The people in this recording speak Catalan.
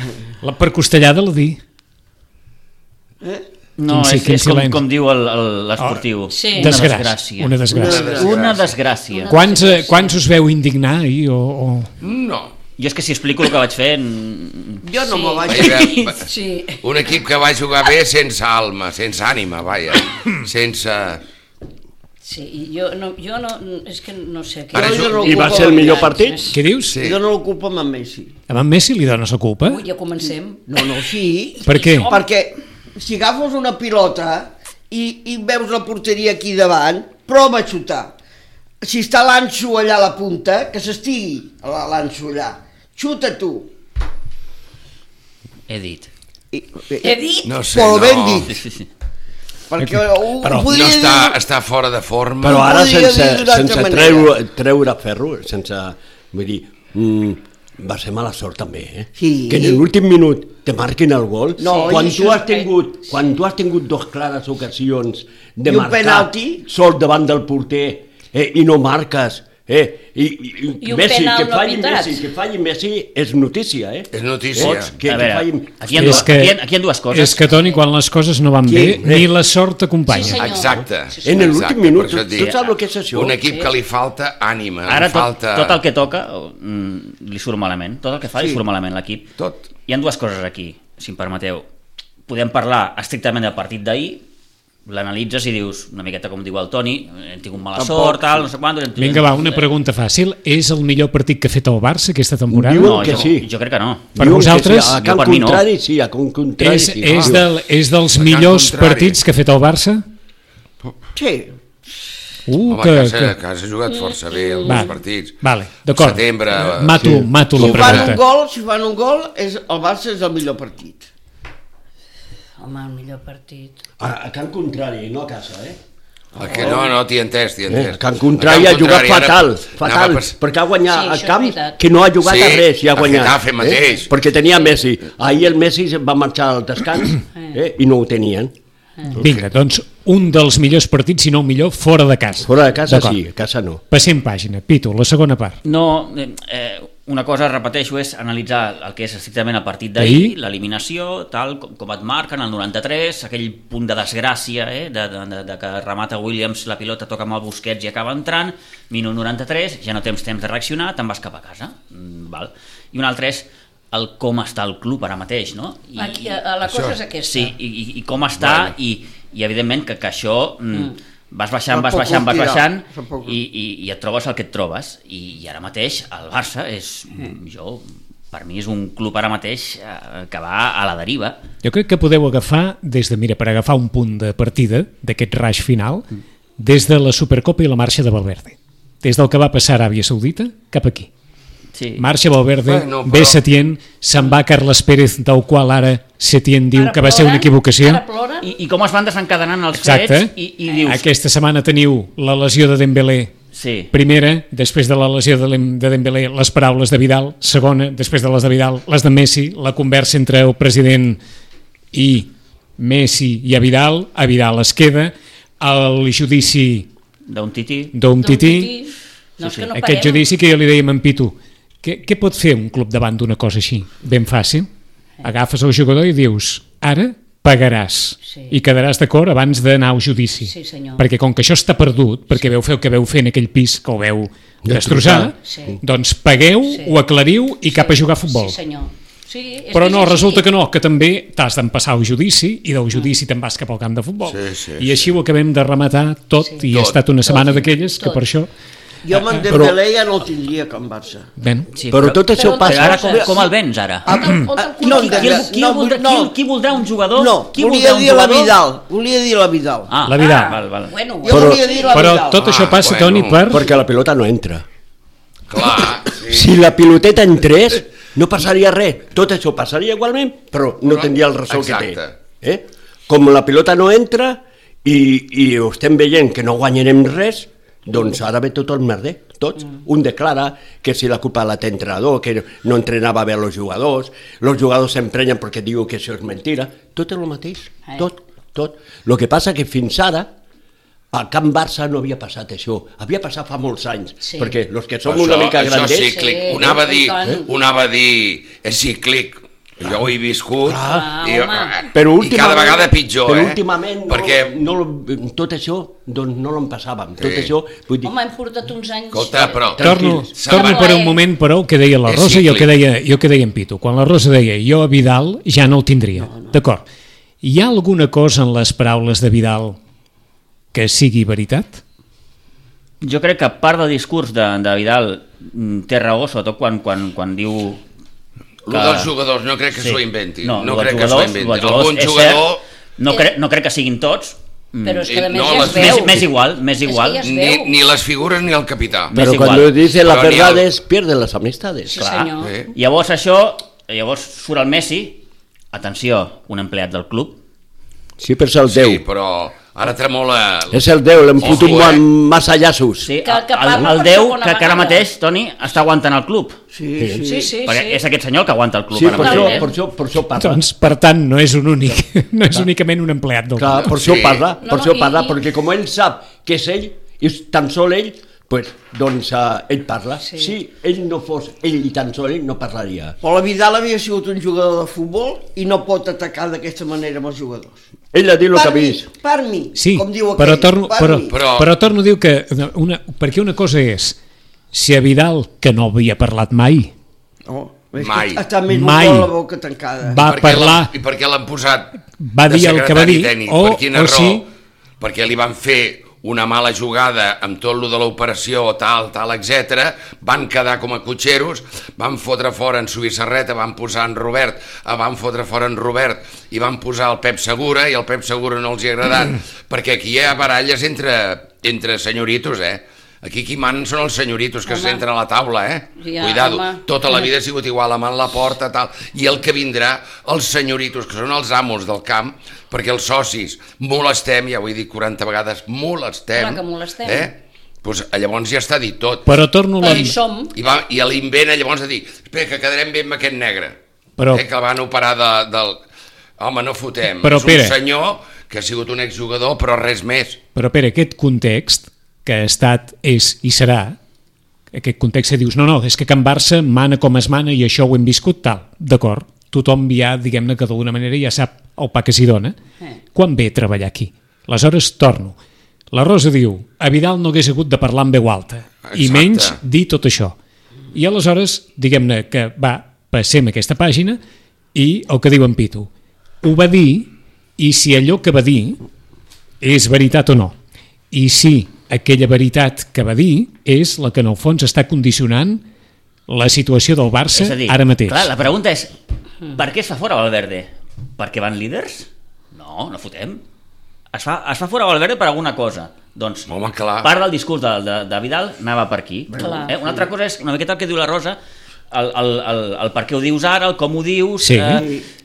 La, per costellada la di. No, Quin sí, és, quin és com, silenci. com diu el- el- l'esportiu. Oh, Sí. Una Desgràcia. desgràcia. Una desgràcia. Una desgràcia. Quants, eh, quants us veu indignar ahir? O, o... No. Jo és que si explico el que vaig fer... n- Jo no me vaig... Vaig veure- va- Sí. Un equip que va jugar bé sense alma, sense ànima, vaja. Sense... Sí, i jo no, jo no, és que no sé què. Ara Jo jo- no I va ocupo ser el millor veritat. partit? Què dius? Sí. Jo no l'ocupo amb en Messi. A en Messi li dones la culpa? Ui, ja comencem. No, no, sí. Per què? Perquè si agafes una pilota i, i veus la porteria aquí davant, prova a xutar. Si està l'anxo allà a la punta, que s'estigui la- l'anxo allà. Xuta tu. He dit. I, He dit? No sé, Molt ben no. dit, perquè ho, ho Però no No podria dir- està, està fora de forma. Però ara podria sense, dir d'una altra sense manera. treure, treure ferro, sense... Vull dir, mm, va ser mala sort també, eh? Sí. Que en l'últim minut te marquin el gol. No, quan, i això tu és- has tingut, quan tu has tingut dos clares ocasions I de un marcar penalti. sol davant del porter eh, i no marques, eh? I, i, I un penal que no falli pitat. Messi, que falli Messi és notícia, eh? És notícia. Pots a que, que veure, falli... aquí hi ha, dues, que, aquí hi ha, aquí hi ha dues coses. És que, Toni, quan les coses no van Qui? bé, ni la sort Sí, t'acompanya. senyor. Exacte. Sí, En l'últim Exacte, minut, per tu, això et tu dic, saps el que és això? Un equip que li falta ànima, Ara li tot, falta... tot el que toca mm, li surt malament, tot el que fa li surt malament l'equip. Tot. Hi han dues coses aquí, si em permeteu. Podem parlar estrictament del partit d'ahir, l'analitzes i dius, una miqueta com diu el Toni, hem tingut mala Tampoc, sort, tal, no sé quant... hem- Vinga, va, una pregunta fàcil. És el millor partit que ha fet el Barça aquesta Diuen temporada? No, que jo, sí. jo crec que no. Per Diuen que vosaltres? Sí, a Jo Can per mi no. Contrari, sí, a Can Contrari, És, sí. és, Ah. del, és dels Al millors contrari. partits que ha fet el Barça? Sí, Uh, Home, que, que, que, que... que has jugat força bé els Va. partits. Vale, d'acord. Setembre... eh, Mato, mato la si fan un pregunta. gol, si fan un gol, és, el Barça és el millor partit. Home, el millor partit. A, a Can Contrari, no a casa, eh? El que no, no, t'hi he entès, t'hi he eh entès. a Can Contrari ha jugat fatal, fatal, perquè ha Sí, guanyat sí, això a és camp veritat. que no ha jugat Sí, a res i ha a guanyat. Getafe mateix. Eh? Perquè tenia Messi. Ahir el Messi va marxar al descans eh? i no ho tenien. Vinga, doncs un dels millors partits, si no el millor, fora de casa. Fora de casa D'acord. sí, a casa no. Passem pàgina. Pitu, la segona part. No, eh, eh, una cosa, repeteixo, és analitzar el que és estrictament el partit d'ahir, D'ahir? l'eliminació, tal, com, com et marquen, el 93, aquell punt de desgràcia, eh, de, de, de, de que remata Williams, la pilota toca amb el Busquets i acaba entrant, minut 93, ja no tens temps de reaccionar, te'n vas cap a casa. Mm, val. I un altre és el com està el club ara mateix, no? I, Aquí, a, a la Això. cosa és aquesta. Sí, i, i- i com està, Bueno. i, i evidentment que, que això mm. vas baixant, vas Tampoc baixant, vas ho dirà. baixant, Tampoc ho- i, i, i et trobes el que et trobes. I, i ara mateix el Barça és, mm. jo, per mi és un club ara mateix eh, que va a la deriva. Jo crec que podeu agafar, des de, mira, per agafar un punt de partida d'aquest raig final, des de la Supercopa i la marxa de Valverde. Des del que va passar a Aràbia Saudita cap aquí. Sí. Marxa Valverde, Bueno, bueno, però- ve Setién, se'n va Carles Pérez, del qual ara Setién diu Ara que va ser una ploren, equivocació. Ara ploren, I, I com es van desencadenant els Exacte. fets i, i dius... Aquesta setmana teniu la lesió de Dembélé, Sí. primera, després de la lesió de Lem- de Dembélé, les paraules de Vidal, segona, després de les de Vidal, les de Messi, la conversa entre el president i Messi i a Vidal, a Vidal es queda, el judici D'un tití. d'un Don tití, doncs No, és que no aquest parem. judici que jo li dèiem a en Pitu, què, què pot fer un club davant d'una cosa així? Ben fàcil. Agafes el jugador i dius, ara pagaràs Sí. i quedaràs d'acord abans d'anar al judici. Sí, senyor. Perquè com que això està perdut, perquè veu fer el que veu fer en aquell pis que ho veu destrossar, Sí. doncs pagueu, Sí. ho aclariu i cap a jugar a futbol. Sí, senyor. Sí, és Però que no, és així. Mm. resulta que no, que també t'has d'empassar al judici i del judici te'n vas cap al camp de futbol. Sí, sí, I així ho acabem de rematar tot sí. i Tot. ha estat una setmana Tot, d'aquelles que tot. per això... Jo amb en Dembélé ja no el tindria com Barça. Bueno, Sí, Però tot això però- Però passa... ara com, com el vens, ara? On te'l- on Ah, te'l no, col·loques? Qui, el- qui, el voldrà, qui, el- qui voldrà un jugador? No, qui volia voldrà un dir la jugador? Vidal, volia dir la Vidal. Ah, La Vidal. Ah, val, val. Bueno, Jo bueno. volia dir la Però Vidal. tot això Ah, passa, bueno. Toni, per... Perquè la pilota no entra. Clar, sí. Si la piloteta entrés, no passaria res. Tot això passaria igualment, però no Però- tindria el ressò que té. exacte. Eh? Com la pilota no entra i, i ho estem veient que no guanyarem res, doncs ara ve tot el merder, tots. Mm. Un declara que si la culpa la té entrenador, que no entrenava bé els jugadors, els jugadors s'emprenyen perquè diuen que això és mentira, tot és el mateix, Eh. tot, tot. El que passa que fins ara al Camp Barça no havia passat això, havia passat fa molts anys, Sí. perquè els que som una mica grandets... Això és cíclic. Sí, Sí, ho anava a dir, i tant. ho anava a dir, és cíclic. Jo ho he viscut Ah, i, home. Però i cada vegada pitjor, però eh? últimament Perquè, no, no, tot això doncs no l'empassàvem. Tot Sí. això, vull dir, Home, hem portat uns anys... escolta, però... Torno, Tranquils. torno Se'n va. per un moment, però, el que deia la És Rosa i el que cíclic. deia, i el que deia en Pitu. Quan la Rosa deia, jo a Vidal ja no el tindria. D'acord. Hi ha alguna cosa en les paraules de Vidal que sigui veritat? Jo crec que part del discurs de, de Vidal mm, té raó, sobretot quan, quan, quan diu... Lo dels jugadors no crec que s'ho inventin. No, lo dels crec que s'ho jugadors- lo dels inventin. jugadors, Algun és jugador... Cert, no, crec, no crec que siguin tots. Mm. Però és que a No, més ja les- es més, veu. més igual, més que igual. ja es Ni, veu. ni les figures ni el capità. Bé, Pero igual. cuando dice la Però ni verdad el- es pierden las amistades. Sí, Clar. senyor. Sí. Llavors això, llavors surt el Messi, atenció, un empleat del club, Siempre es el Sí, Déu. però ara tremola... És el Déu, l'hem fotut Ojo, eh? amb massa llaços. sí, Que- que el, parla el per Déu segona que, que ara vegada. mateix, Toni, està aguantant el club. Sí, sí. Sí, sí, perquè sí. és aquest senyor que aguanta el club. Sí, ara per això, mateix. eh? per això, per això parla. Doncs, per tant, no és un únic, no és únicament un empleat del Clar, per això Sí. parla, No, per no, això i- parla, i- perquè com ell sap que és ell, i tan sol ell, pues, doncs eh, ell parla. Sí. Si ell no fos ell i tan sol ell, no parlaria. Però la Vidal havia sigut un jugador de futbol i no pot atacar d'aquesta manera amb els jugadors. Ell ha dit el que per ha mi, vist. per mi, Sí, com diu aquell, però torno, per però, mi. Però- però... però torno a dir que una, perquè una cosa és si a Vidal, que no havia parlat mai, No, és que Mai. Està més Mai. Mai. la boca tancada. va Per què parlar... l'han- Eh, I per què l'han posat Va dir el que va dir, Tècnic, o- per quina o raó? sí. Perquè li van fer una mala jugada amb tot lo de l'operació, tal, tal, etc. Van quedar com a cotxeros, van fotre fora en Suïssarreta, van posar en Robert, eh, van fotre fora en Robert i van posar el Pep Segura, i el Pep Segura no els hi ha agradat, perquè aquí hi ha baralles entre, entre senyoritos, eh? Aquí qui manen són els senyoritos que Home. s'entren a la taula, eh? Ja, Cuidado, home. tota la vida ha sigut igual, amant la porta, tal, i el que vindrà, els senyoritos, que són els amos del camp, perquè els socis molestem, ja ho he dit 40 vegades, molestem. Clar que molestem. Eh? Pues, llavors ja està dit tot. Però torno a Però la... hi som. I, va, i a l'invent eh, llavors de dir, espera, que quedarem bé amb aquest negre. Però- Eh, que el van operar de, del... Home, no fotem. Però, és un Pere- senyor que ha sigut un exjugador, però res més. Però, Pere, aquest context que ha estat, és i serà, aquest context que dius, no, no, és que Can Barça mana com es mana i això ho hem viscut tal, d'acord? Tothom ja, diguem-ne que d'alguna manera ja sap el pa que s'hi dona. Eh. Quan ve a treballar aquí? Aleshores torno. La Rosa diu, a Vidal no hagués hagut de parlar amb veu alta, i Exacte. menys dir tot això. I aleshores, diguem-ne que va, passem aquesta pàgina i el que diu en Pitu. Ho va dir i si allò que va dir és veritat o no. I si aquella veritat que va dir és la que en el fons està condicionant la situació del Barça És a dir, ara mateix. Clar, la pregunta és, per què es fa fora Valverde? Perquè van líders? No, no fotem. Es fa, es fa fora Valverde per alguna cosa. Doncs Home, clar. part del discurs de, de, de Vidal anava per aquí. Clar. Eh? Una altra cosa és una miqueta el que diu la Rosa, el, el, el, el per què ho dius ara, el com ho dius... eh, Sí.